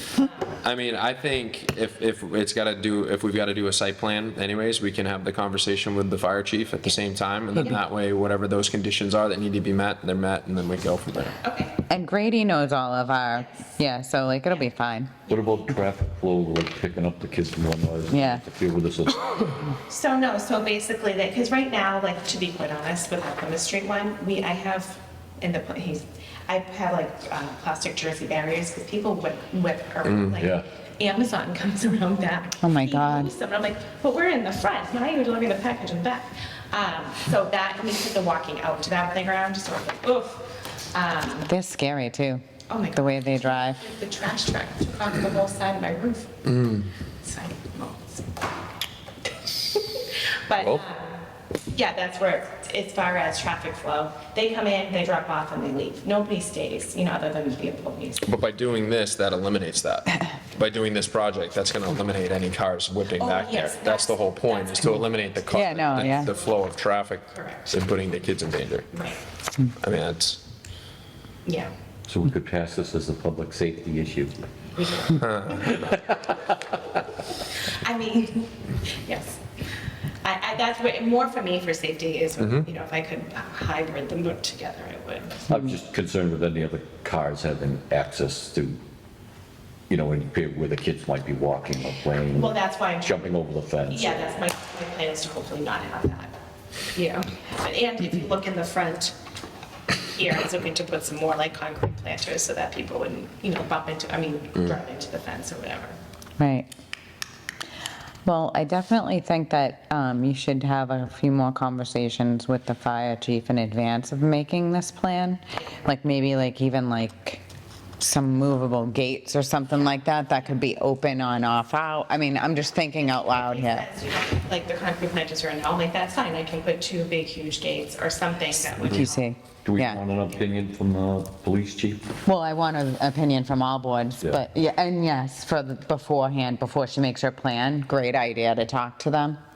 I mean, I think if, if it's got to do, if we've got to do a site plan anyways, we can have the conversation with the fire chief at the same time. And then that way, whatever those conditions are that need to be met, they're met, and then we go from there. Okay, And Grady knows all of our, yeah, so like it'll be fine. What about traffic flow, like picking up the kids from one side? Yeah. Interfere with this? so no, so basically that, because right now, like, to be quite honest, with our Plymouth Street one, we, I have in the, he's, I have like uh, plastic jersey barriers because people whip, whip around, like, yeah. Amazon comes around back. Oh my He God. moves them, And I'm like, but we're in the front, now you're delivering the package in the back. Um, so that, we took the walking out to that playground, just sort of like, oof. Um, They're scary too. Oh my The way they drive. the trash truck took off the whole side of my roof. So, well, it's- But, um, yeah, that's where, it's- as far as traffic flow, they come in, they drop off and they leave. Nobody stays, you know, other than the employees. But by doing this, that eliminates that. By doing this project, that's going to eliminate any cars whipping Oh, back there. yes, That's the whole point, is that's- to eliminate the car. Yeah, no, the- yeah. The flow of traffic Correct. and putting the kids in danger. Right. I mean, that's, Yeah. So we could pass this as a public safety issue. I mean, yes. I, I, that's what, more for me for safety is, you know, if I could hybrid them together, I would. I'm just concerned with any other cars having access to, you know, and where the kids might be walking or playing, Well, that's why I'm, jumping over the fence. yeah, that's my, my plan is to hopefully not have that, you know. And if you look in the front here, I was hoping to put some more like concrete planters so that people wouldn't, you know, bump into, I mean, drive into the fence or whatever. Right. Well, I definitely think that um, you should have a few more conversations with the fire chief in advance of making this plan. Like maybe like even like some movable gates or something like that, that could be open on off out. I mean, I'm just thinking out loud here. As you know, Like the concrete planters are in, I'm like, that's fine, I can put two big huge gates or something that would. You see? Do we Yeah. want an opinion from the police chief? Well, I want an opinion from all boards, Yeah. but, yeah, and yes, for the beforehand, before she makes her plan, great idea to talk to them,